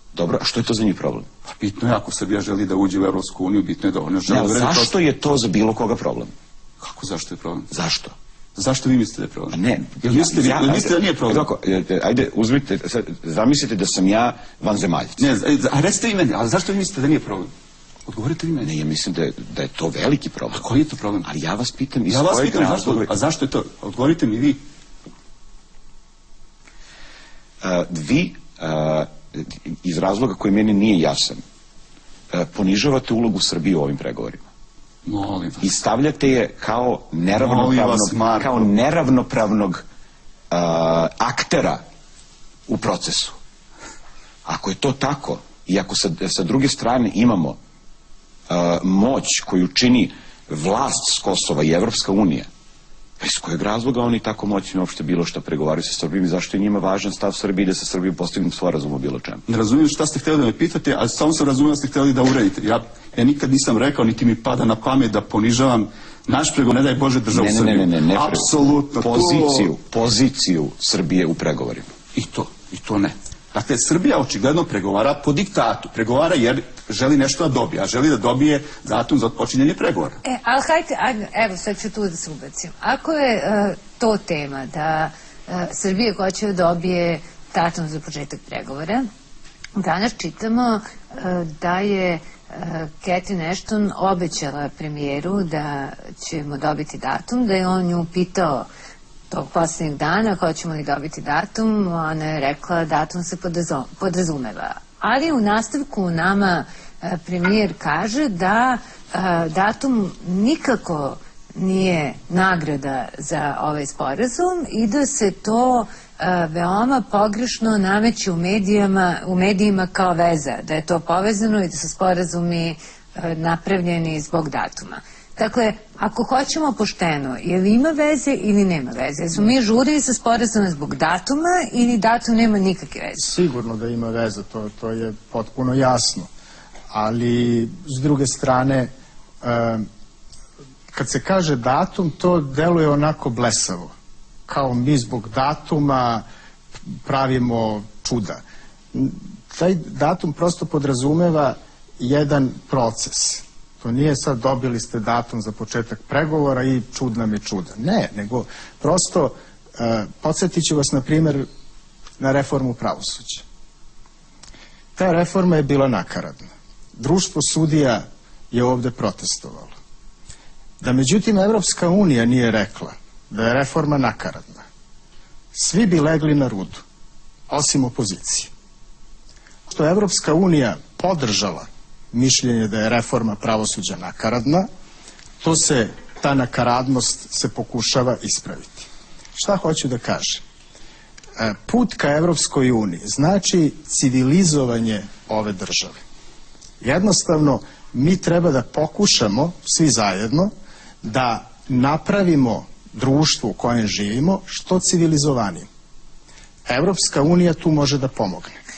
Dobro, a što je to za njih problem? Pa bitno je ako Srbija želi da uđe u Evropsku uniju, bitno je da ona Ne, želi... ali da zašto je to za bilo koga problem? Kako zašto je problem? Zašto? Zašto vi mislite da je problem? Pa ne. Jel mislite, jel mislite da nije problem? Ovako, e, ajde, uzmite, sad, zamislite da sam ja vanzemaljac. Ne, a recite i meni, ali zašto vi mislite da nije problem? Odgovorite vi meni. Ne, ja mislim da je, da je to veliki problem. A koji je to problem? Ali ja vas pitam iz Ja vas pitam zašto, a zašto je to? Odgovorite mi vi. a, vi, a, iz razloga koji meni nije jasan, a, ponižavate ulogu Srbije u ovim pregovorima. Molim vas. I stavljate je kao neravnopravnog, kao neravnopravnog a, aktera u procesu. Ako je to tako, i ako sa, sa druge strane imamo a, moć koju čini vlast s Kosova i Evropska unija, iz kojeg razloga oni tako moćni uopšte bilo što pregovaraju sa Srbijom i zašto je njima važan stav Srbije da sa Srbijom postignu sporazum o bilo čemu? Ne razumijem šta ste htjeli da me pitate, ali samo sam razumio da ste htjeli da uredite. Ja, ja nikad nisam rekao, niti mi pada na pamet da ponižavam naš pregovor, ne daj Bože državu Ne, ne, ne, Srbiju. ne, ne, ne, Apsolutno. poziciju, poziciju Srbije u pregovorima. I to, i to ne. Dakle, Srbija očigledno pregovara po diktatu. Pregovara jer želi nešto da dobije, a želi da dobije datum za odpočinjanje pregovora. E, ali hajte, evo sad ću tu da se ubacim. Ako je e, to tema da e, Srbija hoće da dobije datum za početak pregovora, danas čitamo e, da je Catherine Ashton obećala premijeru da ćemo dobiti datum, da je on nju pitao tog posljednjeg dana hoćemo li dobiti datum, ona je rekla datum se podrazumeva. Ali u nastavku nama e, premijer kaže da e, datum nikako nije nagrada za ovaj sporazum i da se to e, veoma pogrešno nameće u medijima, u medijima kao veza, da je to povezano i da su sporazumi napravljeni zbog datuma. Dakle, ako hoćemo pošteno, je li ima veze ili nema veze? Jesmo mi žurili sa sporazumom zbog datuma ili datum nema nikakve veze? Sigurno da ima veze, to, to je potpuno jasno. Ali, s druge strane, kad se kaže datum, to deluje onako blesavo. Kao mi zbog datuma pravimo čuda. Taj datum prosto podrazumeva jedan proces. To nije sad dobili ste datum za početak pregovora i čud nam je čuda. Ne, nego prosto e, podsjetit ću vas na primjer na reformu pravosuđa. Ta reforma je bila nakaradna. Društvo sudija je ovde protestovalo. Da međutim Evropska unija nije rekla da je reforma nakaradna, svi bi legli na rudu, osim opozicije. Što je Evropska unija podržala mišljenje da je reforma pravosuđa nakaradna, to se, ta nakaradnost se pokušava ispraviti. Šta hoću da kažem? E, put ka Evropskoj uniji znači civilizovanje ove države. Jednostavno, mi treba da pokušamo, svi zajedno, da napravimo društvo u kojem živimo što civilizovanijim. Evropska unija tu može da pomogne.